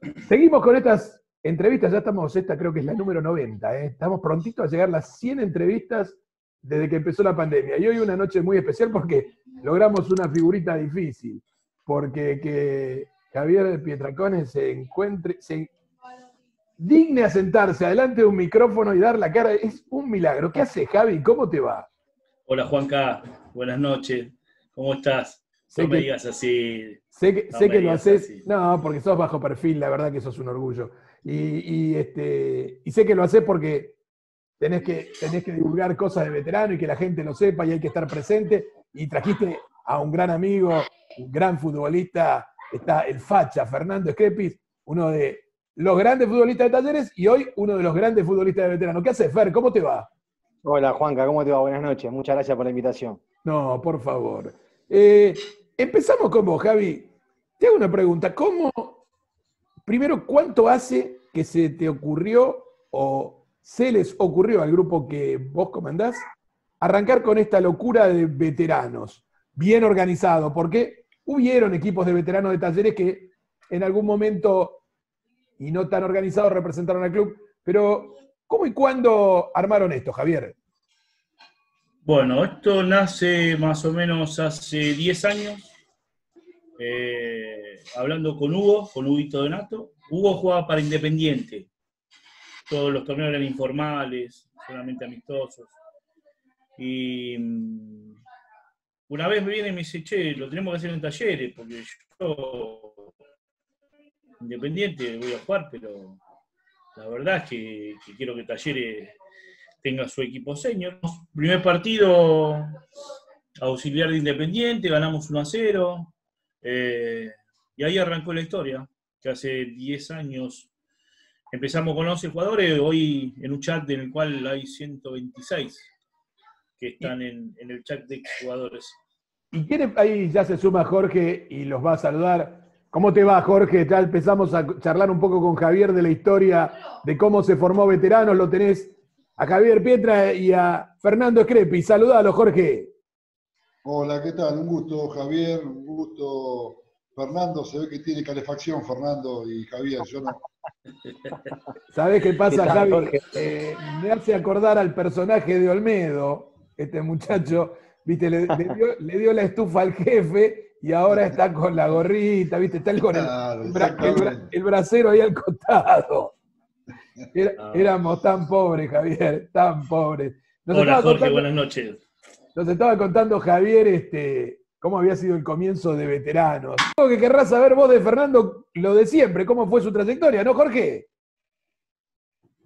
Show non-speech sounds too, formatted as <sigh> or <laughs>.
seguimos con estas entrevistas. Ya estamos, esta creo que es la número 90. ¿eh? Estamos prontitos a llegar a las 100 entrevistas desde que empezó la pandemia. Y hoy una noche muy especial porque logramos una figurita difícil. Porque que Javier Pietracones se encuentre, se digne a sentarse adelante de un micrófono y dar la cara es un milagro. ¿Qué hace Javi? ¿Cómo te va? Hola Juanca, buenas noches. ¿Cómo estás? no me digas así. Sé que, lo haces. No, porque sos bajo perfil, la verdad que sos un orgullo. Y, este, y sé que lo haces porque tenés que, tenés que divulgar cosas de veterano y que la gente lo sepa y hay que estar presente. Y trajiste a un gran amigo, un gran futbolista, está el Facha, Fernando Esquepis, uno de los grandes futbolistas de talleres y hoy uno de los grandes futbolistas de veterano. ¿Qué haces, Fer? ¿Cómo te va? Hola, Juanca, ¿cómo te va? Buenas noches. Muchas gracias por la invitación. No, por favor. Eh, empezamos con vos, Javi. Te hago una pregunta. ¿Cómo, primero, cuánto hace que se te ocurrió o se les ocurrió al grupo que vos comandás arrancar con esta locura de veteranos, bien organizado? Porque hubieron equipos de veteranos de talleres que en algún momento, y no tan organizados, representaron al club, pero ¿cómo y cuándo armaron esto, Javier? Bueno, esto nace más o menos hace 10 años, eh, hablando con Hugo, con Huguito Donato. Hugo jugaba para Independiente. Todos los torneos eran informales, solamente amistosos. Y mm, una vez me viene y me dice, che, lo tenemos que hacer en talleres, porque yo, Independiente, voy a jugar, pero la verdad es que, que quiero que talleres tenga su equipo senior. Primer partido auxiliar de Independiente, ganamos 1 a 0. Eh, y ahí arrancó la historia, que hace 10 años empezamos con 11 jugadores, hoy en un chat en el cual hay 126 que están en, el chat de jugadores. Y quiere, ahí ya se suma Jorge y los va a saludar. ¿Cómo te va, Jorge? Ya empezamos a charlar un poco con Javier de la historia de cómo se formó Veteranos. Lo tenés a Javier Pietra y a Fernando Screpi. Saludalo, Jorge. Hola, ¿qué tal? Un gusto, Javier, un gusto, Fernando. Se ve que tiene calefacción, Fernando y Javier, yo no. <laughs> ¿Sabés qué pasa, Javi? Eh, me hace acordar al personaje de Olmedo, este muchacho, viste, le, dio, la estufa al jefe y ahora está con la gorrita, viste, está con el, el bracero ahí al costado. <laughs> Éramos tan pobres, Javier, tan pobres. Hola, Jorge, buenas noches. Nos estaba contando Javier este, cómo había sido el comienzo de veteranos. Algo que querrás saber vos de Fernando, lo de siempre, cómo fue su trayectoria, ¿no, Jorge?